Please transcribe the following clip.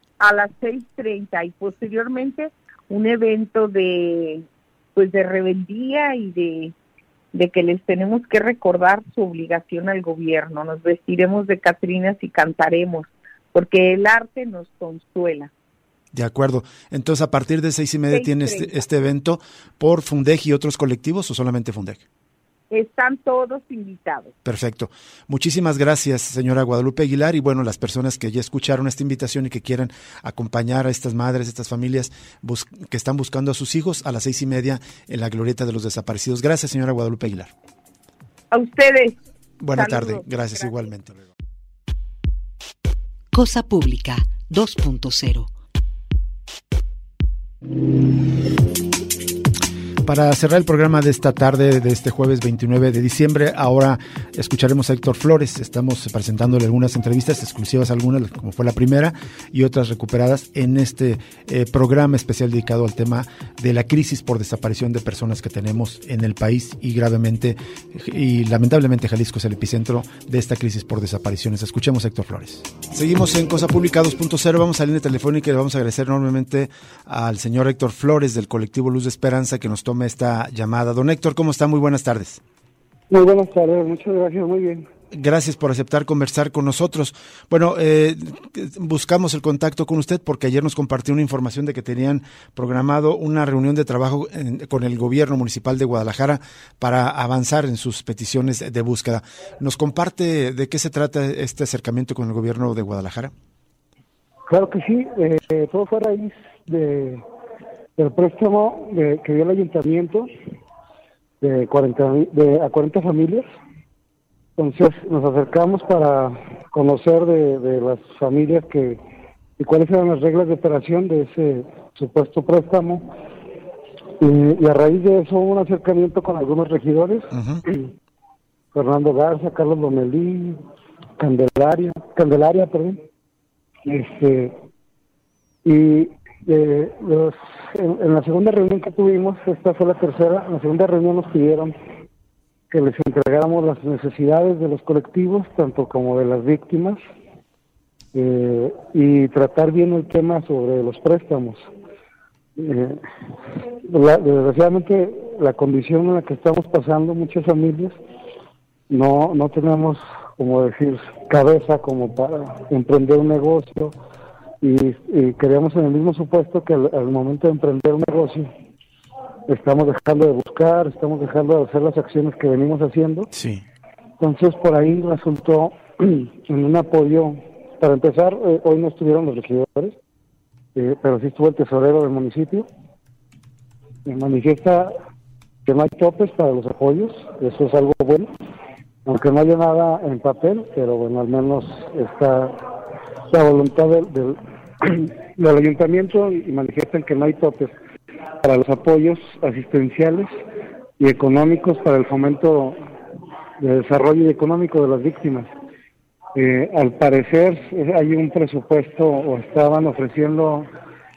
A las 6.30 y posteriormente un evento de pues de rebeldía y de, de que les tenemos que recordar su obligación al gobierno. Nos vestiremos de Catrinas y cantaremos, porque el arte nos consuela. De acuerdo. Entonces, a partir de seis y media tiene este, este, evento por Fundeg y otros colectivos o solamente Fundeg? Están todos invitados. Perfecto. Muchísimas gracias, señora Guadalupe Aguilar. Y bueno, las personas que ya escucharon esta invitación y que quieran acompañar a estas madres, estas familias que están buscando a sus hijos a las seis y media en la Glorieta de los Desaparecidos. Gracias, señora Guadalupe Aguilar. A ustedes. Buena tarde. Gracias, gracias igualmente. Cosa Pública 2.0. Thank you. Para cerrar el programa de esta tarde, de este jueves 29 de diciembre, ahora escucharemos a Héctor Flores. Estamos presentándole algunas entrevistas exclusivas, algunas como fue la primera, y otras recuperadas en este eh, programa especial dedicado al tema de la crisis por desaparición de personas que tenemos en el país y gravemente y lamentablemente Jalisco es el epicentro de esta crisis por desapariciones. Escuchemos a Héctor Flores. Seguimos en Cosa Pública 2.0, vamos a línea telefónica y le vamos a agradecer enormemente al señor Héctor Flores del colectivo Luz de Esperanza que nos toma esta llamada. Don Héctor, ¿cómo está? Muy buenas tardes. Muy buenas tardes, muchas gracias, muy bien. Gracias por aceptar conversar con nosotros. Bueno, eh, buscamos el contacto con usted porque ayer nos compartió una información de que tenían programado una reunión de trabajo con el gobierno municipal de Guadalajara para avanzar en sus peticiones de búsqueda. ¿Nos comparte de qué se trata este acercamiento con el gobierno de Guadalajara? Claro que sí, eh, todo fue a raíz de el préstamo de, que dio el ayuntamiento de 40, de, a 40 familias. Entonces nos acercamos para conocer de, las familias que y cuáles eran las reglas de operación de ese supuesto préstamo. Y, a raíz de eso hubo un acercamiento con algunos regidores, Fernando Garza, Carlos Lomelí, Candelaria, Candelaria, perdón. Este, y eh, los en, la segunda reunión que tuvimos, esta fue la tercera, en la segunda reunión nos pidieron que les entregáramos las necesidades de los colectivos, tanto como de las víctimas, eh, y tratar bien el tema sobre los préstamos. Eh, desgraciadamente, la condición en la que estamos pasando muchas familias, no, no tenemos, como decir, cabeza como para emprender un negocio, y, queríamos en el mismo supuesto que al, momento de emprender un negocio estamos dejando de buscar, estamos dejando de hacer las acciones que venimos haciendo. Sí. Entonces por ahí resultó en un apoyo, para empezar, eh, hoy no estuvieron los regidores, eh, pero sí estuvo el tesorero del municipio. Me manifiesta que no hay topes para los apoyos, eso es algo bueno, aunque no haya nada en papel, pero bueno, al menos está la voluntad del, del ayuntamiento y manifiestan que no hay topes para los apoyos asistenciales y económicos para el fomento de desarrollo económico de las víctimas. Eh, al parecer eh, hay un presupuesto o estaban ofreciendo